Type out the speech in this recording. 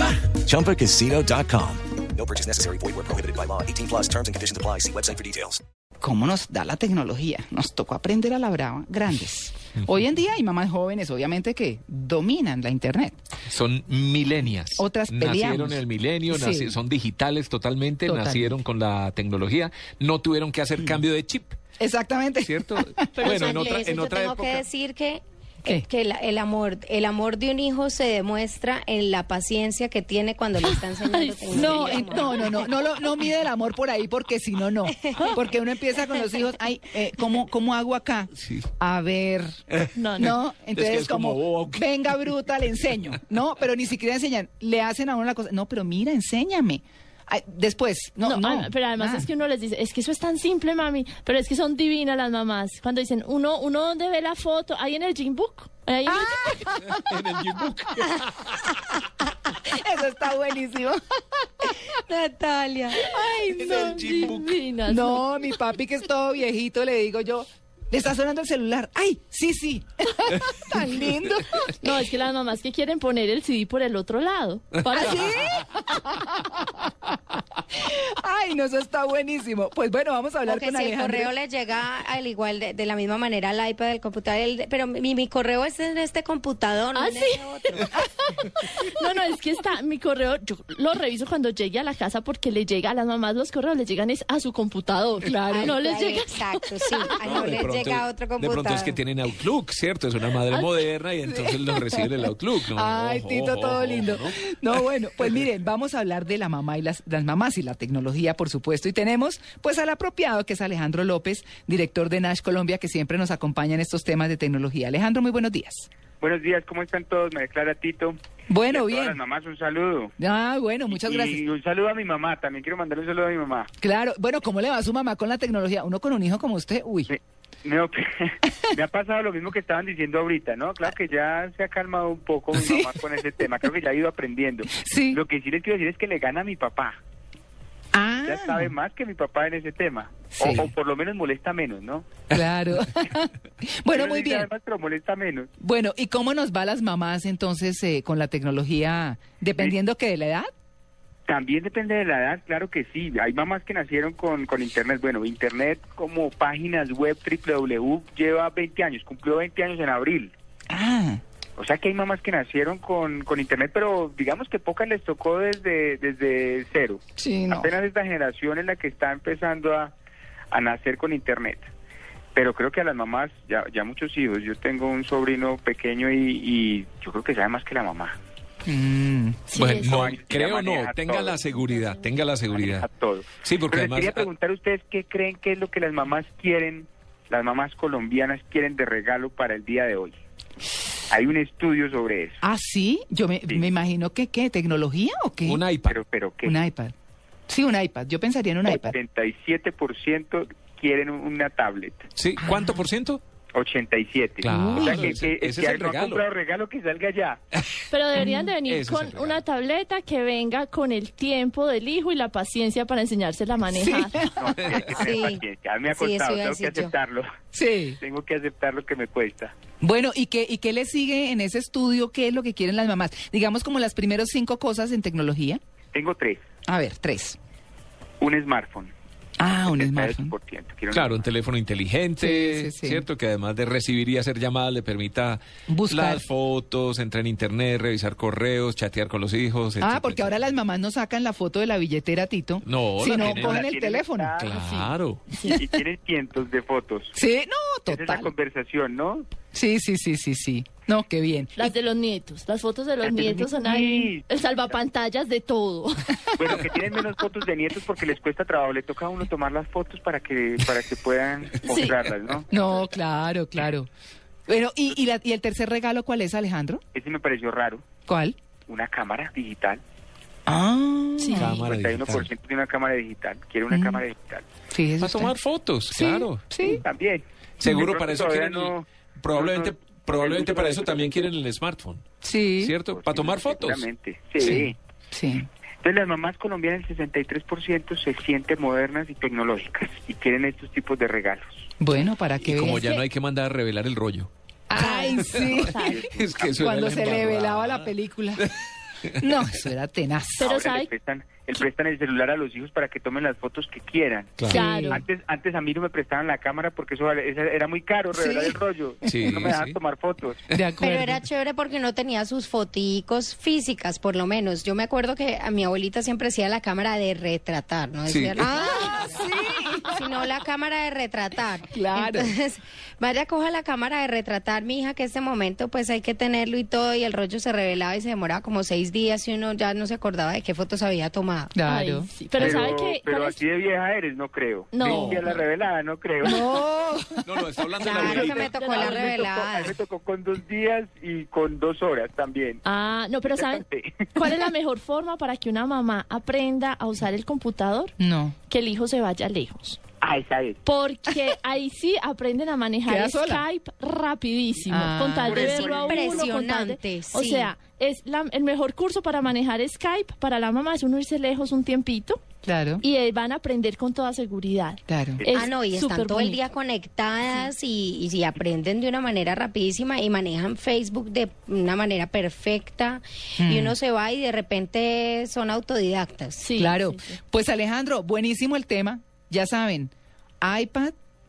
ChumbaCasino.com. No purchase necessary. Void where prohibited by law. 18 plus terms and conditions apply. See website for details. ¿Cómo nos da la tecnología? Nos tocó aprender a la brava grandes. Hoy en día hay mamás jóvenes, obviamente, que dominan la Internet. Son milenias. Otras Nacieron peleamos. en el milenio, Sí. naci- son digitales totalmente, Total. nacieron con la tecnología, no tuvieron que hacer cambio de chip, Exactamente. ¿cierto? Pero bueno, en Santi, otra, eso en yo otra tengo época. que decir que ¿Qué? que la- el amor el amor de un hijo se demuestra en la paciencia que tiene cuando le está enseñando No, tecnología, eh, amor. no, no, no, no, lo- no mide el amor por ahí porque si no, no. Porque uno empieza con los hijos, ay, eh, ¿cómo, ¿cómo hago acá? Sí. A ver. No, entonces Es que es como "Oh, como, boba, ¿o qué? venga bruta, le enseño. No, pero ni siquiera enseñan, le hacen a uno la cosa, no, pero mira, enséñame. Ay, después, no, no. No, ah, pero además nada. es que uno les dice, es que eso es tan simple, mami, pero es que son divinas las mamás. Cuando dicen, uno, uno donde ve la foto, ahí en el gym book. ahí en el- Eso está buenísimo. Natalia Ay, son divinas. No, mi papi que es todo viejito, le digo yo, le está sonando el celular. Ay, sí, sí. Tan lindo. No, es que las mamás que quieren poner el CD por el otro lado. ¿Ah, Para- Ay, no, eso está buenísimo. Pues bueno, vamos a hablar o que con si el Alejandro. correo le llega al igual de, de la misma manera al iPad del computador el- pero mi, mi correo es en este computador no ¿Ah, en este sí? otro. No, no, es que está mi correo, yo lo reviso cuando llegue a la casa porque le llega a las mamás los correos, les llegan es a su computador. Ah, Al- no les al- llega. exacto sí a no, de les pronto- llega otro de computador pronto es que tienen Outlook, ¿cierto? Es una madre moderna y entonces los reciben el Outlook. ¿no? Ay, Ojo, Tito, ojo, todo ojo, lindo. ¿no? No, bueno, pues miren, vamos a hablar de la mamá y las, las mamás y la tecnología, por supuesto. Y tenemos, pues, al apropiado, que es Alejandro López, director de Nash Colombia, que siempre nos acompaña en estos temas de tecnología. Alejandro, muy buenos días. Buenos días, ¿cómo están todos? Me declara Tito. Y a Bueno, todas Las bien. mamás, un saludo. Ah, bueno, muchas Y gracias. un saludo a mi mamá, también quiero mandarle un saludo a mi mamá. Claro, bueno, ¿cómo le va a su mamá con la tecnología? Uno con un hijo como usted, uy. Me, me- me ha pasado lo mismo que estaban diciendo ahorita, ¿no? Claro que ya se ha calmado un poco mi mamá con ese tema, creo que ya ha ido aprendiendo. Sí. Lo que sí les quiero decir es que le gana a mi papá. Ya Ah, sabe más que mi papá en ese tema. O- Sí. O, por lo menos molesta menos, ¿no? claro. bueno, Yo no muy sé si sabe bien. más, pero molesta menos. Bueno, ¿y cómo nos va a las mamás entonces eh, con la tecnología, dependiendo que de la edad? También depende de la edad, claro que sí. Hay mamás que nacieron con, con Internet. Bueno, Internet como páginas web www lleva 20 años, cumplió 20 años en abril. Ah, O sea que hay mamás que nacieron con, con Internet, pero digamos que pocas les tocó desde, desde cero. sí, Apenas esta generación es la que está empezando a, a nacer con Internet. Pero creo que a las mamás, ya, ya muchos hijos, yo tengo un sobrino pequeño y, y yo creo que sabe más que la mamá. Mm, Sí, Bueno, es- no, Ay, ya creo no, maneja tenga todo. la seguridad, tenga la A seguridad. todo. Sí, porque Pero les además... quería preguntar a ustedes qué creen que es lo que las mamás quieren, las mamás colombianas quieren de regalo para el día de hoy. Hay un estudio sobre eso. Ah, sí, yo me, Sí. me imagino que, ¿qué? ¿Tecnología o qué? Un iPad. Pero, pero ¿qué? Un iPad. Sí, un iPad. Yo pensaría en un iPad. 87% quieren una tablet. ¿Sí? ¿Cuánto por ciento? 87. Claro, o sea que, ese- que- ese que es el no ha regalo. comprado regalo que salga ya. Pero deberían de venir Ese es el con regalo. una tableta que venga con el tiempo del hijo y la paciencia para enseñársela a manejar. No, sí, hay que Sí. tener paciencia. A mí me ha Sí, eso iba a costado, tengo que decir yo. aceptarlo. Sí. Tengo que aceptar lo que me cuesta. Bueno, ¿y qué, ¿y qué le sigue en ese estudio? ¿Qué es lo que quieren las mamás? Digamos como las primeras cinco cosas en tecnología. Tengo tres. A ver, tres. Un smartphone. Ah, un 78%. smartphone. Quiero un Claro, un smartphone. teléfono inteligente, Sí, sí, sí. ¿cierto? Que además de recibir y hacer llamadas le permita Buscar. las fotos, entrar en internet, revisar correos, chatear con los hijos. Ah, etcétera, porque ahora las mamás no sacan la foto de la billetera, Tito. No, la sino cogen tienen- la el tienen teléfono. la- etcétera. Claro. Y tienen cientos de fotos. Sí, no, Esa es la total. conversación, ¿no? Sí, sí, sí, sí, sí. No, qué bien. Las de los nietos, las fotos de los Las de los nietos son nietos. ahí el salvapantallas de todo. Bueno, que tienen menos fotos de nietos porque les cuesta trabajo. Le toca a uno tomar las fotos para que, para que puedan mostrarlas, ¿no? No, claro, claro. Bueno, ¿y, y, la- y el tercer regalo cuál es, Alejandro? Ese me pareció raro. ¿Cuál? Una cámara digital. Ah, Sí. Cámara digital. 51% de una cámara digital. Quiere una cámara digital. Fíjese a usted. tomar fotos, Sí, claro. Mm. Sí. También. De Seguro pronto para eso todavía quieren, no- probablemente, no- no- probablemente no- para eso también quieren el smartphone, Sí. ¿cierto? Para tomar fotos. Seguramente, sí. Sí. Sí. Entonces las mamás colombianas, el 63% se sienten modernas y tecnológicas y quieren estos tipos de regalos. Bueno, para que Y como veas ya que- no hay que mandar a revelar el rollo. Ay, sí. Es que eso era Cuando la se le embarrada. velaba la película. No, eso era tenaz. Pero Ahora ¿sabe? le prestan, el prestan el celular a los hijos para que tomen las fotos que quieran. Claro. Ah, Antes, antes a mí no me prestaban la cámara porque eso vale- esa- era muy caro revelar Sí. el rollo. Sí, no me dejaban sí. tomar fotos. De acuerdo. Pero era chévere porque no tenía sus foticos físicas, por lo menos. Yo me acuerdo que a mi abuelita siempre hacía la cámara de retratar, ¿no? Sí. Decía, "Ah, sí", Sino la cámara de retratar. Claro. Entonces, vaya, coja la cámara de retratar, mi hija, que este momento pues hay que tenerlo y todo. Y el rollo se revelaba y se demoraba como seis días y uno ya no se acordaba de qué fotos había tomado. Claro. Ay, sí. Pero, ¿sabe qué? pero ¿Cuál es? así de vieja eres, no creo. No. Limpia la revelada, no creo. No, no, está hablando de la Claro que abuelita. me tocó la A mí me tocó- a revelada. mí me tocó con dos días y con dos horas también. Ah, no, pero ¿saben Sí. cuál es la mejor forma para que una mamá aprenda a usar el computador? No. Que el hijo se vaya lejos. Ah, esa es. Porque ahí sí aprenden a manejar Queda sola. Skype rapidísimo. Ah. con tal de Pero es verlo a uno, con tal de- impresionante, O sí. sea, es la- el mejor curso para manejar Skype para la mamá es uno irse lejos un tiempito Claro. y eh, van a aprender con toda seguridad. Claro. Es ah, no, y están súper todo el bonito. día conectadas y, y si aprenden de una manera rapidísima y manejan Facebook de una manera perfecta Hmm. y uno se va y de repente son autodidactas. Sí, claro. sí, sí. Pues Alejandro, buenísimo el tema. Ya saben, iPad,